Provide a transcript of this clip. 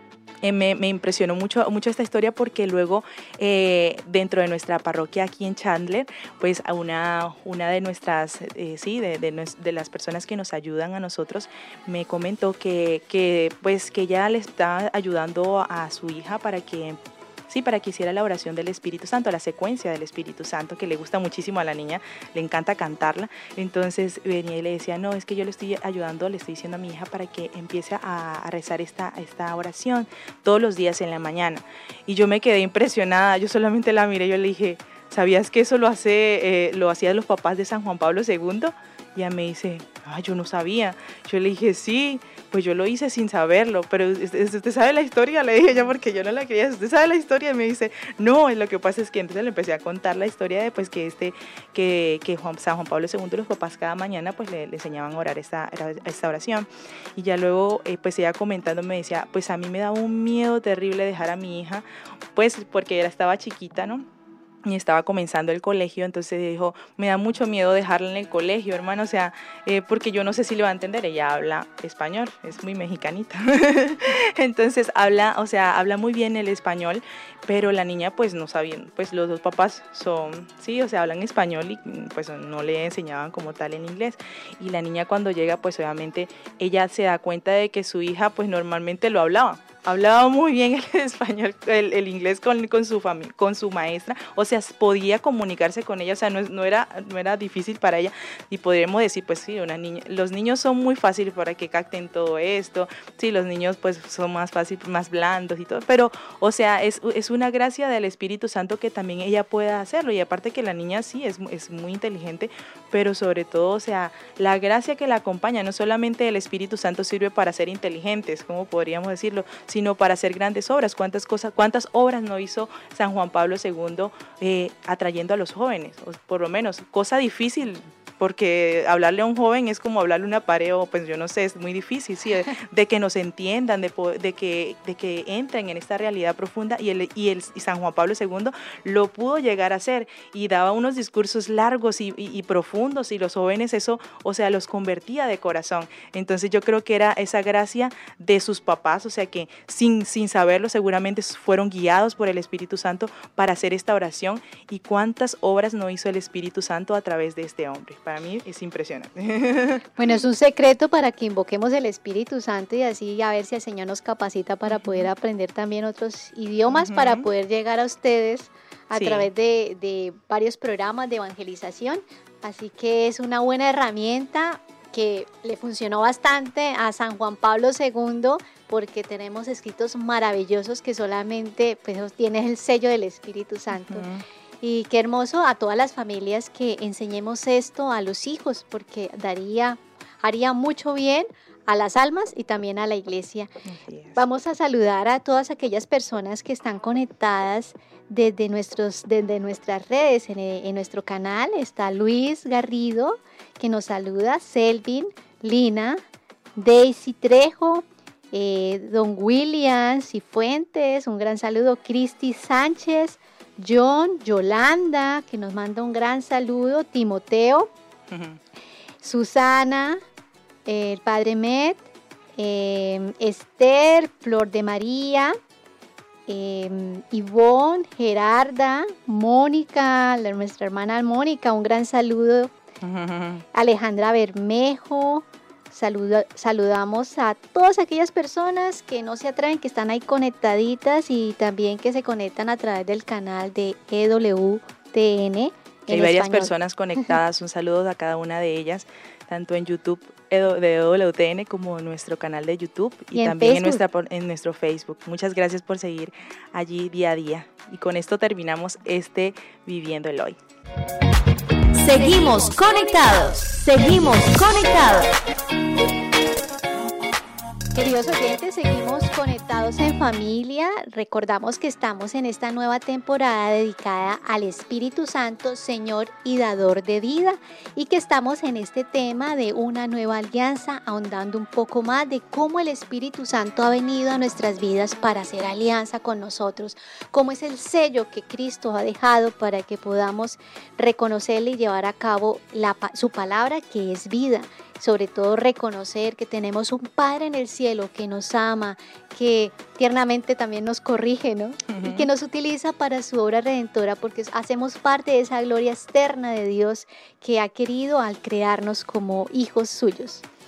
eh, me, impresionó mucho, mucho esta historia porque luego eh, dentro de nuestra parroquia aquí en Chandler, pues una, una de nuestras, eh, sí, de, de, las personas que nos ayudan a nosotros, me comentó que, que pues que ella le está ayudando a su hija para que para que hiciera la oración del Espíritu Santo, la secuencia del Espíritu Santo, que le gusta muchísimo a la niña, le encanta cantarla. Entonces venía y le decía, no, es que yo le estoy ayudando, le estoy diciendo a mi hija para que empiece a, rezar esta, esta oración todos los días en la mañana. Y yo me quedé impresionada, yo solamente la miré, yo le dije, ¿sabías que eso lo, hace, eh, hacían los papás de San Juan Pablo II? Y ella me dice, ah, yo no sabía. Yo le dije, sí, pues yo lo hice sin saberlo, pero usted sabe la historia, le dije yo porque yo no la quería, usted sabe la historia y me dice, no, lo que pasa es que entonces le empecé a contar la historia de pues que este, que, San Juan Pablo II, los papás cada mañana pues le, enseñaban a orar esta, esta oración y ya luego eh, pues ella comentando me decía, pues a mí me da un miedo terrible dejar a mi hija, pues porque ella estaba chiquita, ¿no? Y estaba comenzando el colegio, entonces dijo, me da mucho miedo dejarla en el colegio, hermano, o sea, eh, porque yo no sé si le va a entender, ella habla español, es muy mexicanita, entonces habla, o sea, habla muy bien el español, pero la niña pues no sabía, pues los dos papás son, sí, o sea, hablan español y pues no le enseñaban como tal en inglés, y la niña cuando llega pues obviamente ella se da cuenta de que su hija pues normalmente lo hablaba, hablaba muy bien el español, el, inglés con, con, su con su maestra, o sea, podía comunicarse con ella, o sea, no, no, era, no era difícil para ella. Y podríamos decir, pues sí, una niña, los niños son muy fáciles para que capten todo esto, sí, los niños pues son más fáciles, más blandos y todo, pero, o sea, es, es una gracia del Espíritu Santo que también ella pueda hacerlo. Y aparte que la niña sí es, es muy inteligente, pero sobre todo, o sea, la gracia que la acompaña, no solamente el Espíritu Santo sirve para ser inteligentes, como podríamos decirlo, sino para hacer grandes obras. ¿Cuántas cosas, cuántas obras no hizo San Juan Pablo II eh, atrayendo a los jóvenes? O por lo menos, cosa difícil porque hablarle a un joven es como hablarle a una pared o pues yo no sé, es muy difícil, sí, de, que nos entiendan, de, de, que, de que entren en esta realidad profunda y, el, y, el, San Juan Pablo II lo pudo llegar a hacer y daba unos discursos largos y, y, profundos y los jóvenes eso, o sea, los convertía de corazón. Entonces yo creo que era esa gracia de sus papás, o sea que sin, sin saberlo seguramente fueron guiados por el Espíritu Santo para hacer esta oración y cuántas obras no hizo el Espíritu Santo a través de este hombre para mí es impresionante. Bueno, es un secreto para que invoquemos el Espíritu Santo y así a ver si el Señor nos capacita para poder aprender también otros idiomas, para poder llegar a ustedes a través de, de varios programas de evangelización. Así que es una buena herramienta que le funcionó bastante a San Juan Pablo II porque tenemos escritos maravillosos que solamente pues, tiene el sello del Espíritu Santo. Y qué hermoso a todas las familias que enseñemos esto a los hijos, porque daría, haría mucho bien a las almas y también a la iglesia. Vamos a saludar a todas aquellas personas que están conectadas desde, nuestros, desde nuestras redes, en, en nuestro canal. Está Luis Garrido, que nos saluda, Selvin, Lina, Daisy Trejo, eh, don Williams y Fuentes, un gran saludo, Cristi Sánchez, John, Yolanda, que nos manda un gran saludo, Timoteo, Susana, el padre Met, em, Esther, Flor de María, eh, Ivonne, Gerarda, Mónica, nuestra hermana Mónica, un gran saludo, Alejandra Bermejo, saludamos a todas aquellas personas que no se atreven, que están ahí conectaditas y también que se conectan a través del canal de EWTN. Hay varias personas conectadas, un saludo a cada una de ellas, tanto en YouTube de EWTN como en nuestro canal de YouTube y, también en, nuestra, en nuestro Facebook. Muchas gracias por seguir allí día a día. Y con esto terminamos este Viviendo el Hoy. Seguimos conectados. Seguimos conectados. Queridos oyentes, seguimos conectados en familia. Recordamos que estamos en esta nueva temporada dedicada al Espíritu Santo, Señor y Dador de vida, y que estamos en este tema de una nueva alianza, ahondando un poco más de cómo el Espíritu Santo ha venido a nuestras vidas para hacer alianza con nosotros, cómo es el sello que Cristo ha dejado para que podamos reconocerle y llevar a cabo su palabra que es vida sobre todo reconocer que tenemos un Padre en el cielo que nos ama, que tiernamente también nos corrige, ¿no? Y que nos utiliza para su obra redentora porque hacemos parte de esa gloria externa de Dios que ha querido al crearnos como hijos suyos.